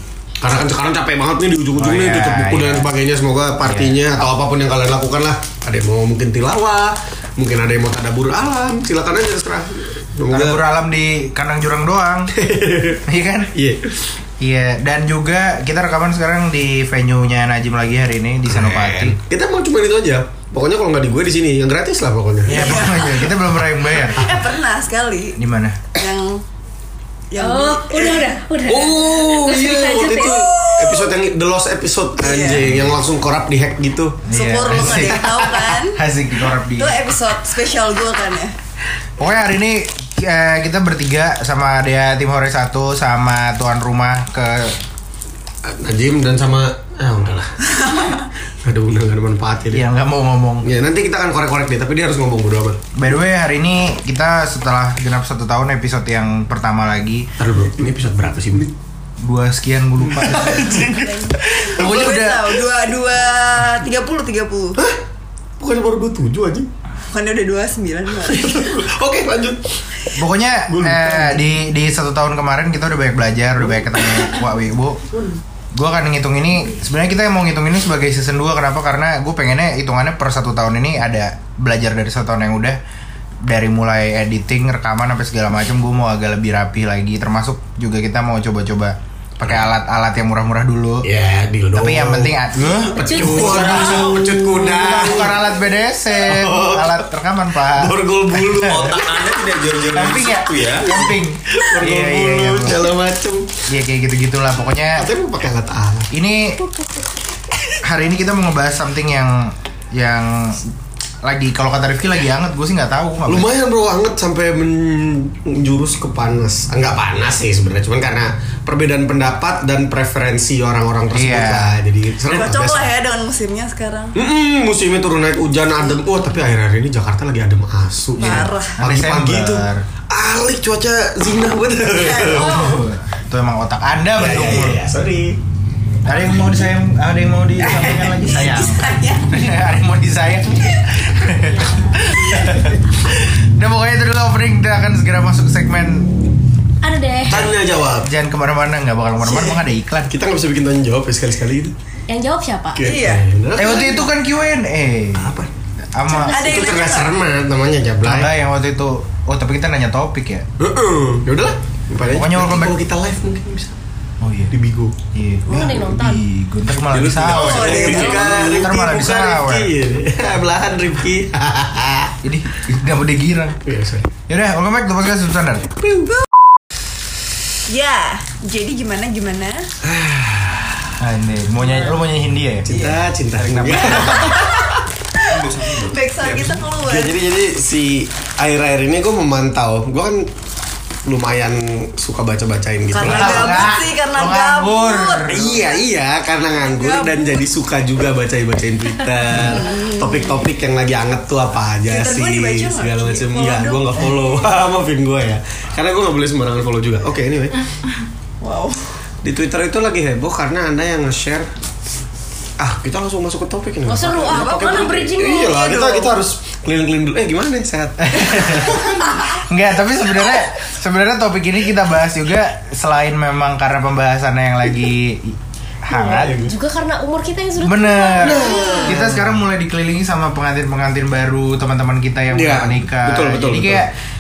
karena kan sekarang capek banget nih di ujung-ujung Oh, nih iya, tutup buku iya. dan sebagainya semoga partinya atau apapun yang kalian lakukan lah ada yang mau mungkin tilawah mungkin ada yang mau tadabur alam silakan aja terserah semoga Karena beralam di kandang jurang doang. Iya kan? iya Iya, dan juga kita rekaman sekarang di venue-nya Najim lagi hari ini di Senopati. kita mau cuma itu aja pokoknya kalau nggak di gue di sini yang gratis lah pokoknya Iya, pokoknya kita belum pernah yang bayar. eh pernah sekali Di mana? yang yang Oh, udah udah udah. oh Terus iya lanjut waktu ya. itu episode yang the lost episode Iya. anjing yang langsung korap di hack gitu syukur lu nggak ada yang tahu kan Asik di korup di. itu episode spesial gue kan ya Pokoknya hari ini eh, kita bertiga sama Dea Tim Hore 1 sama tuan rumah ke Najim dan sama ah udahlah Nggak ada guna nggak ada manfaatnya dia. yang nggak mau ngomong. Ya nanti kita akan korek-korek deh, tapi dia harus ngomong bodo amat. By the way hari ini kita setelah genap satu tahun episode yang pertama lagi Ntar dulu, ini episode berapa sih? Ini? dua sekian gue lupa. Pokoknya Gua udah tahu, dua dua tiga puluh tiga puluh Bukan baru 27 aja. kan udah dua sembilan Oke lanjut. pokoknya Gua lupa. eh, di di satu tahun kemarin kita udah banyak belajar udah banyak ketemu Wak Wibu. Gue akan ngitung ini sebenarnya kita mau ngitung ini sebagai season 2 kenapa karena gue pengennya hitungannya per satu tahun ini ada belajar dari satu tahun yang udah dari mulai editing rekaman sampai segala macam gue mau agak lebih rapi lagi termasuk juga kita mau coba-coba pakai alat-alat yang murah-murah dulu. Ya deal dong. Tapi yang penting a- pecut, waduh, pecut kuda, Bukan, bukan alat BDC, Oh. alat rekaman pak. borgol bulu, Otak anda tidak jor-jor di Camping ya, situ ya. camping. borgol Iya iya iya. bulu, Bu. segala macem. Iya kayak gitu gitulah pokoknya. Katanya mau pakai alat alat. Ini hari ini kita mau ngebahas something yang yang lagi kalau kata Rifki lagi anget, gue sih nggak tahu. nggak baca. Lumayan bro anget sampai menjurus ke panas. Enggak panas sih sebenarnya, cuman karena perbedaan pendapat dan preferensi orang-orang tersebut Iya. lah. Jadi seru lah, cocok biasa. lah ya dengan musimnya sekarang Mm-mm, musimnya turun naik hujan adem Wah tapi akhir-akhir ini Jakarta lagi adem asu Parah. Pagi-pagi Desember. itu Alik cuaca zina banget iya. oh Itu emang otak Ya, anda bentuk. ya, ya, Sorry Ada yang mau disayang, ada yang mau disampaikan lagi sayang. saya ada yang mau disayang. Udah pokoknya itu dulu opening kita akan segera masuk segmen Eh. Ada deh. Tanya jawab jangan kemana-mana nggak bakal kemana-mana emang ada iklan Kita nggak bisa bikin tanya jawab ya sekali-sekali gitu Yang jawab siapa? Oke, Iya. bener. eh waktu itu kan Q&A Apa? sama Ada yang Itu nanya cerdas apa? cermat namanya ada Jablay yang waktu itu oh tapi kita nanya topik ya Heeh. Ya udahlah Pokoknya Pokoknya welcome back. Kalau kita live mungkin bisa oh iya Di Bigo iya Lu ada yang nonton? Gue ntar malah Ya, lu bisa tinggal- Oh, ada yang Bukan, ntar malah Rifki, bisa bukan Rifki Belahan Rifki Jadi nggak mau digirang. Iya, sorry. Yaudah, welcome back to podcast substandar. Ya, jadi gimana gimana? Anjir, mau nyanyi, lo mau nyanyiin dia ya? Cinta, cinta. Iya. Backsound kita keluar. Ya, jadi jadi si akhir-akhir ini gue memantau. Gue kan lumayan suka baca-bacain gitu. Karena Enggak, gabut enggak. sih, karena Lo nganggur. gabut. Iya iya karena nganggur dan jadi suka juga bacain bacain Twitter topik-topik yang lagi anget tuh apa aja Twitter sih gua dibaca nggak? segala macam Follow enggak gue dong. nggak follow maafin gue ya karena gue nggak boleh sembarangan follow juga oke anyway Wow. di Twitter itu lagi heboh karena ada yang nge-share ah kita langsung masuk ke topik ini Nggak seru, ah, Nggak pakai mana topik. bridging iya lah dulu? kita kita harus keliling-keliling dulu eh gimana nih sehat Enggak, tapi sebenarnya sebenarnya topik ini kita bahas juga selain memang karena pembahasannya yang lagi hangat. Juga karena umur kita yang sudah Bener. Nah, Kita sekarang mulai dikelilingi sama pengantin-pengantin baru, teman-teman kita yang Iya, belum menikah. betul, betul, Jadi betul. kayak